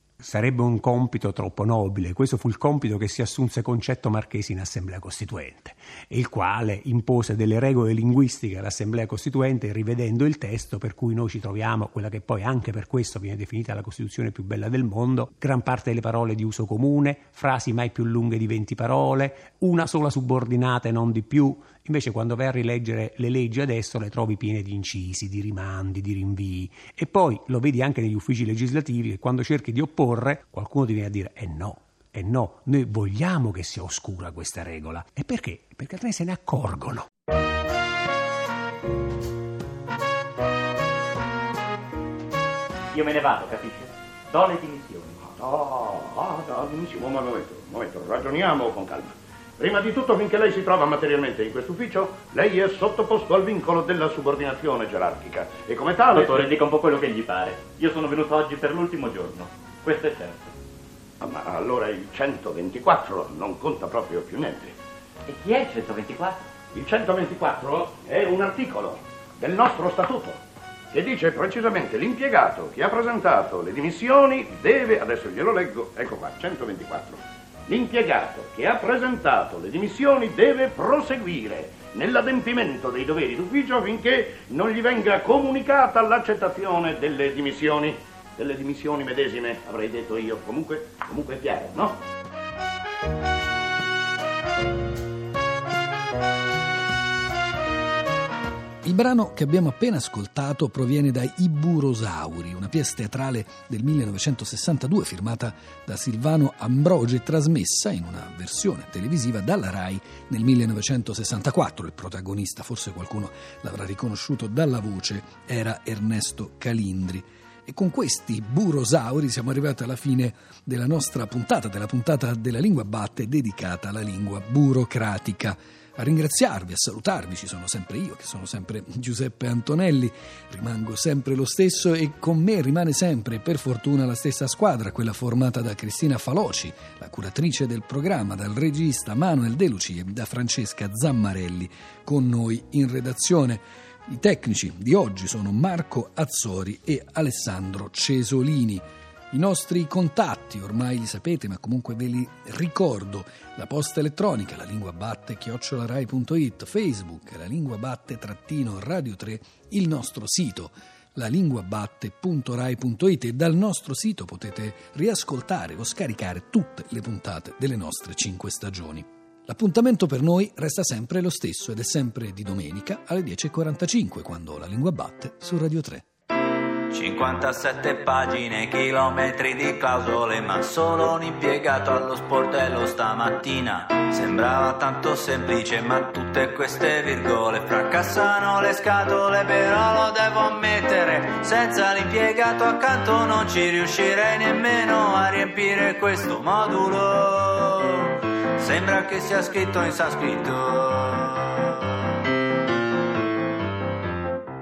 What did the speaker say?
Sarebbe un compito troppo nobile. Questo fu il compito che si assunse Concetto Marchesi in Assemblea Costituente, il quale impose delle regole linguistiche all'Assemblea Costituente rivedendo il testo per cui noi ci troviamo quella che poi anche per questo viene definita la Costituzione più bella del mondo, gran parte delle parole di uso comune, frasi mai più lunghe di 20 parole, una sola subordinata e non di più, Invece quando vai a rileggere le leggi adesso le trovi piene di incisi, di rimandi, di rinvii e poi lo vedi anche negli uffici legislativi che quando cerchi di opporre qualcuno ti viene a dire eh no, eh no, noi vogliamo che sia oscura questa regola. E perché? Perché altrimenti se ne accorgono. Io me ne vado, capisci? Do le dimissioni. No, no, no, dimissioni. Un momento, un momento, ragioniamo con calma. Prima di tutto, finché lei si trova materialmente in questo ufficio, lei è sottoposto al vincolo della subordinazione gerarchica e come tale... Dottore, dica un po' quello che gli pare. Io sono venuto oggi per l'ultimo giorno. Questo è certo. Ah, ma allora il 124 non conta proprio più niente. E chi è il 124? Il 124 è un articolo del nostro statuto che dice precisamente l'impiegato che ha presentato le dimissioni deve, adesso glielo leggo, ecco qua, 124 L'impiegato che ha presentato le dimissioni deve proseguire nell'adempimento dei doveri d'ufficio finché non gli venga comunicata l'accettazione delle dimissioni. Delle dimissioni medesime, avrei detto io. Comunque, comunque è chiaro, no? Il brano che abbiamo appena ascoltato proviene da I Burosauri, una pièce teatrale del 1962 firmata da Silvano Ambrogi e trasmessa in una versione televisiva dalla RAI nel 1964. Il protagonista, forse qualcuno l'avrà riconosciuto dalla voce, era Ernesto Calindri. E con questi burosauri siamo arrivati alla fine della nostra puntata, della puntata della lingua batte dedicata alla lingua burocratica a ringraziarvi, a salutarvi. Ci sono sempre io, che sono sempre Giuseppe Antonelli, rimango sempre lo stesso e con me rimane sempre, per fortuna, la stessa squadra, quella formata da Cristina Faloci, la curatrice del programma, dal regista Manuel De Lucia e da Francesca Zammarelli, con noi in redazione. I tecnici di oggi sono Marco Azzori e Alessandro Cesolini. I nostri contatti ormai li sapete, ma comunque ve li ricordo. La posta elettronica, la lingua batte, chiocciolarai.it, Facebook, la lingua batte, trattino, radio 3, il nostro sito lalinguabatte.rai.it e dal nostro sito potete riascoltare o scaricare tutte le puntate delle nostre cinque stagioni. L'appuntamento per noi resta sempre lo stesso ed è sempre di domenica alle 10.45 quando la lingua batte su Radio 3. 57 pagine, chilometri di clausole, ma solo un impiegato allo sportello stamattina. Sembrava tanto semplice, ma tutte queste virgole fracassano le scatole, però lo devo ammettere, senza l'impiegato accanto non ci riuscirei nemmeno a riempire questo modulo. Sembra che sia scritto in sanscrito.